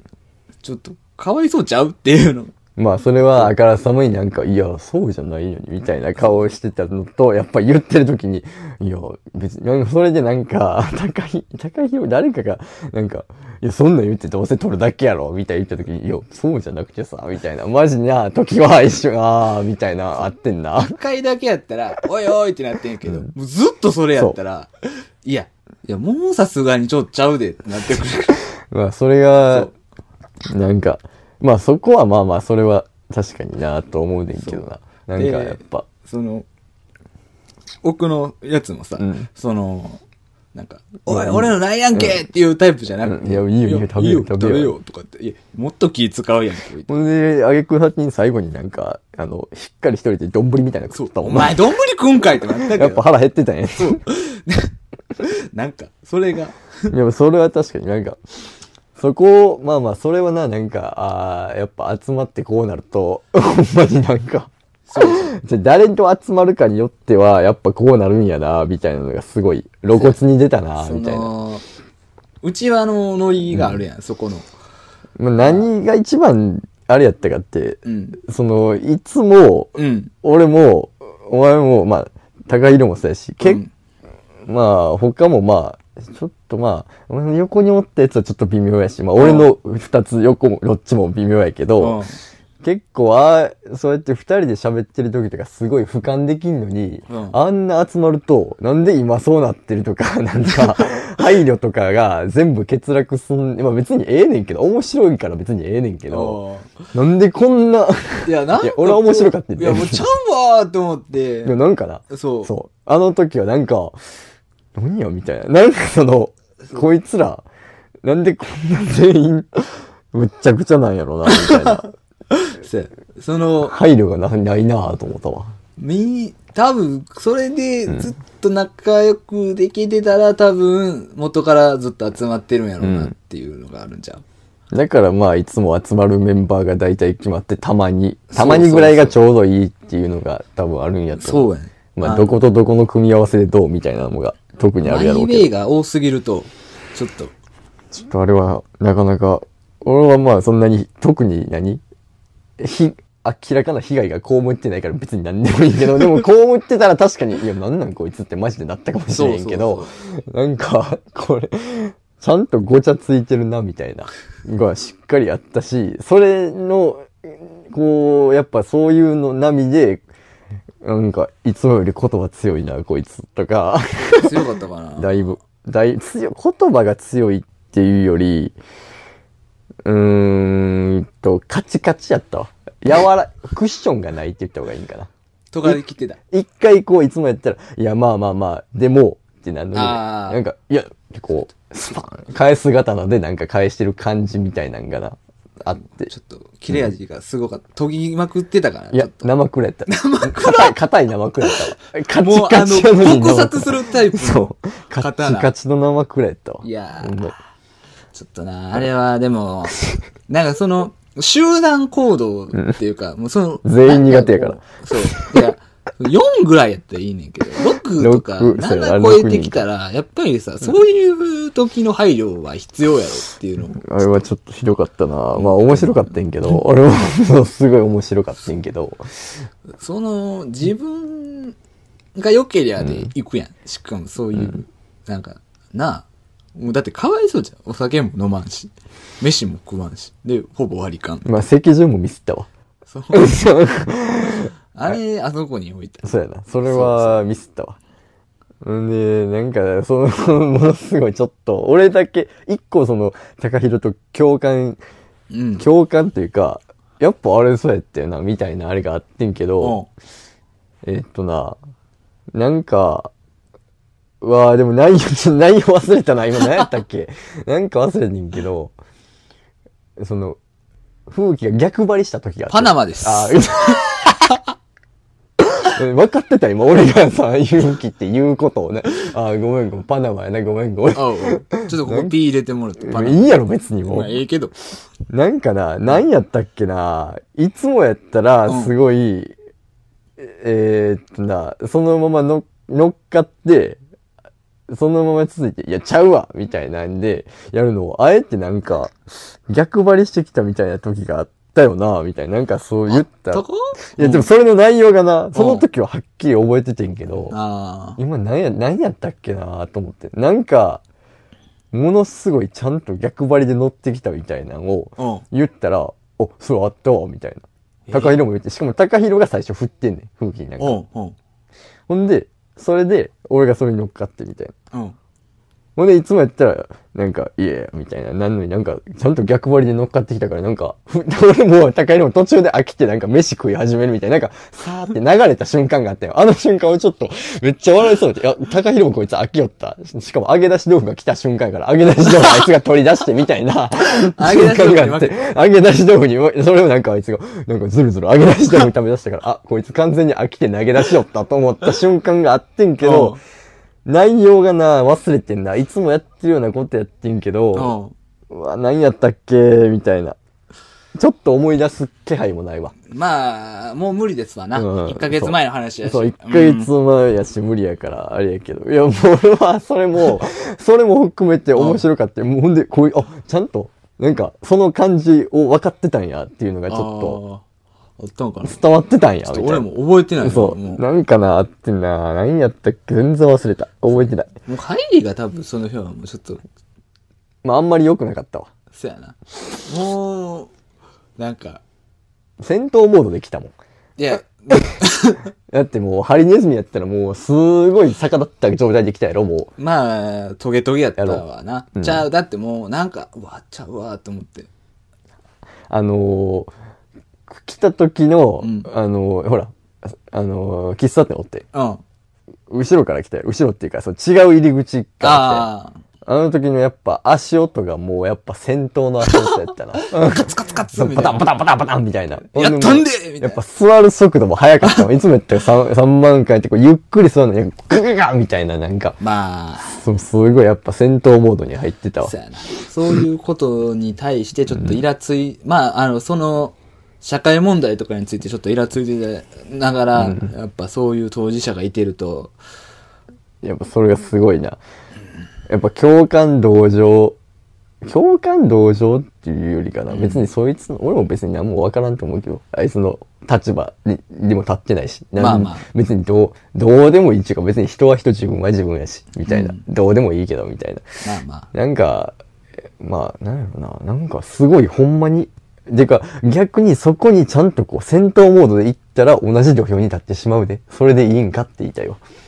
ちょっと、かわいそうちゃうっていうの。まあそれはあからさまになんか、いや、そうじゃないのにみたいな顔をしてたのと、やっぱ言ってる時に、いや、別に、なんかそれでなんか、 高い、高いよ、誰かが、なんか、いや、そんなん言ってどうせ取るだけやろ、みたいな言った時に、いや、そうじゃなくてさ、みたいな、マジな時は一緒、ああ、みたいな、あってんな。 一回だけやったら、おいおいってなってんけど、もうずっとそれやったら、いや、いや、もうさすがにちょっとちゃうでってなってくるから。まあそれが、なんか、まあそこはまあまあ、それは確かになと思うねんけどな。なんかやっぱ、 その奥のやつもさ、うんそのなんか「おい俺のないやんけ!」っていうタイプじゃなくて「うんいやいいよいいよ食べよう食食べべよよう」とかって「いやもっと気使うやんけ」ほんで、あげくはちに最後になんか、あの、しっかり一人で丼みたいなのそ食うったおもんな。前どんぶり食うんかいってなったけどやっぱ腹減ってたんや。 そうなんかそれがでもそれは確かになんか、そこを、まあまあ、それはな、なんか、ああ、やっぱ集まってこうなると、 ほんまになんか、 じゃあ誰と集まるかによっては、やっぱこうなるんやな、みたいなのがすごい露骨に出たな、そみたいな。のうちわのノリがあるやん、そこのまあ何が一番、あれやったかって、うんその、いつも、うん俺も、お前も、まあ、高色もそうやし、結うんまあ、他もまあ、ちょっとまあ、俺の横におったやつはちょっと微妙やし、まあ、俺の二つ横も、どっちも微妙やけうんど、結構ああ、そうやって二人で喋ってる時とかすごい俯瞰できんのに、うんあんな集まると、なんで今そうなってるとか、 なんか、配慮とかが全部欠落すん、まあ別にええねんけど、面白いから別にええねんけど、なんでこん な、いやなんかいや俺は面白かったよいやもうちゃうわーって思ってでもなんかな、そうそう。あの時はなんか、何やみたいな。なんかその、こいつ ら、なんでこんな全員、むっちゃくちゃなんやろな、みたいな。そうやその、配慮がなないなぁと思ったわ。み、多分、それでずっと仲良くできてたら、多分、元からずっと集まってるんやろうなっていうのがあるんじゃん。だからまあいつも集まるメンバーが大体決まってたまに、たまにぐらいがちょうどいいっていうのが多分あるんやと思そうやね。まあどことどこの組み合わせでどうみたいなのが特にあマるイやウろうけどェイ。が多すぎると、ちょっ と、ちょっとあれは、なかなか、俺はまあそんなに、特に何ひ、明らかな被害が被ってないから別に何でもいいけど、でも被ってたら確かに、いや、なんなんこいつってマジでなったかもしれんけど、なんか、これ、ちゃんとごちゃついてるな、みたいな、がしっかりあったし、それの、こう、やっぱそういうの波で、なんか、いつもより言葉強いな、こいつ、とか、強かったかな。だいぶ、だい、強い、言葉が強いっていうより、うーんと、カチカチやったわ。柔ら、クッションがないって言った方がいいんかな。とかで来てた。一回こう、いつもやったら、いや、まあまあまあ、でも、ってなるのに、あーなんか、いや、こう、スパン、返す刀でなんか返してる感じみたいなんかな、あって。ちょっと、切れ味がすごかった。研ぎまくってたから、いちょやっ、と。生クラやった。生クラ硬い生クラやったわ。もう、 あカチカチやのにの、生撲殺するタイプ。そう。カチ刀カチの生クラやったわ。いやーほんまにちょっとな、あれはでも、 なんかその、集団行動っていうか、もうその、全員苦手やからなんこう。そう。いや、4ぐらいやったらいいねんけど、6とか六そうや7超えてきたら、やっぱりさ、そういう時の配慮は必要やろっていうのも。あれはちょっとひどかったな。まあ面白かったんけど、俺もすごい面白かったんけど、その、自分が良けりゃで行くやん。しかもそういう、なんか、なあ。もうだってかわいそうじゃん。お酒も飲まんし。飯も食わんし。で、ほぼ割り勘。まあ席順もミスったわ。そ うそうあれ、あそこに置いた。そうやな。それはミスったわ。んで、なんか、その、ものすごいちょっと、俺だけ、一個その、高弘と共感、うん。共感というか、やっぱあれそうやったよな、みたいなあれがあってんけど、うんえっとな、なんか、うわあでも内容、 ちょ内容忘れたな、今何やったっけ なんか忘れてんけど、その、風紀が逆張りした時があってパナマですあーうん 分かってた今、俺がさ、 風紀って言うことをね。あーごめんごめん、パナマやな、ごめんごめん。あおうちょっとここ P 入れてもらって、パナいいやろ、別にもまあ、う。ええけど。なんかな、何やったっけな、いつもやったうんら、すごい、えーっとな、そのままの乗っかって、そのまま続いて、いや、ちゃうわみたいなんで、やるのを、あえてなんか、逆張りしてきたみたいな時があったよな、みたいな、なんかそう言った。そこいや、でもそれの内容がな、その時ははっきり覚えててんけど、ああ。今何や、何やったっけなと思って。なんか、ものすごいちゃんと逆張りで乗ってきたみたいなのを、うん。言ったら、お、それあったわ、みたいなえ。高弘も言って、しかも高弘が最初振ってんねん、風紀になんか。うん。うん。ほんで、それで、俺がそれに乗っかって、みたいな。うん。ほんで、いつもやったら、なんか、いやいや、みたいな、なんのになんか、ちゃんと逆張りで乗っかってきたから、なんか、ふ俺も高弘も途中で飽きて、なんか飯食い始めるみたいな、なんか、さーって流れた瞬間があったよ。あの瞬間をちょっと、めっちゃ笑いそうで、いや、高弘もこいつ飽きよった。ししかも、揚げ出し豆腐が来た瞬間から、揚げ出し豆腐あいつが取り出して、みたいな、揚げ出し豆瞬間腐にがあ負っけて、揚げ出し豆腐に、それをなんかあいつが、なんかずるずる揚げ出し豆腐食べ出したから、あ、こいつ完全に飽きて投げ出しよったと思った瞬間があってんけど、内容がな、忘れてんな。いつもやってるようなことやってんけうど、ん。うわ、何やったっけみたいな。ちょっと思い出す気配もないわ。まあ、もう無理ですわな。うん1ヶ月前の話やし。そう、一ヶ月前やし、無理やから、あれやけど。いや、もう俺は、それ も、それも含めて面白かった。もうほんで、こういう、あ、ちゃんと、なんか、その感じを分かってたんや、っていうのがうん。ちょあーあったんかな。っちと、伝わってたんや、みょたっいとな。俺も覚えてないわそもうう。なんかな、あってんな。何やったっけ全然忘れた。覚えてない。もう入りが多分その日はもうちょっと、まあ、あんまり良くなかったわ。そやな。もう、なんか、戦闘モードで来たもん。いや、 だってもう、ハリネズミやったらもう、すごい逆立った状態で来たやろ、もまあ、トゲトゲやったわな。うんちゃう、だってもうなんか、うわ、ちゃうわ、と思って。う。あのー、来た時の、うんあのー、ほら、あのー、喫茶店おって、うん。あ後ろから来たよ。後ろっていうか、そう違う入り口から来たよあー。あの時のやっぱ足音がもうやっぱ戦闘の足音や ったな。カツカツカツそうみたパいタンパな。タンパタンパタンみたいな。やったんでみたいやなっぱ座る速度も速かったの。いつもやったら 3, 3万回ってこうゆっくり座るのに、ガガガみたいななんか、まあ、そうすごいやっぱ戦闘モードに入ってたわそう。やな。そういうことに対してちょっとイラつい、まあ、あの、その、社会問題とかについてちょっとイラついてながら、やっぱそういう当事者がいてると、やっぱそれがすごいな。やっぱ共感同情。共感同情っていうよりかな。別にそいつの、俺も別に何もわからんと思うけど、あいつの立場ににも立ってないし。なんまあまあ別にどう、どうでもいいっていうか、別に人は人、自分は自分やし、みたいな。どうでもいいけど、みたいな。まあまあ、なんか、まあ、なんやろな、なんかすごいほんまに、でか、逆にそこにちゃんとこう戦闘モードで行ったら同じ土俵に立ってしまうで、それでいいんかって言いたいわ。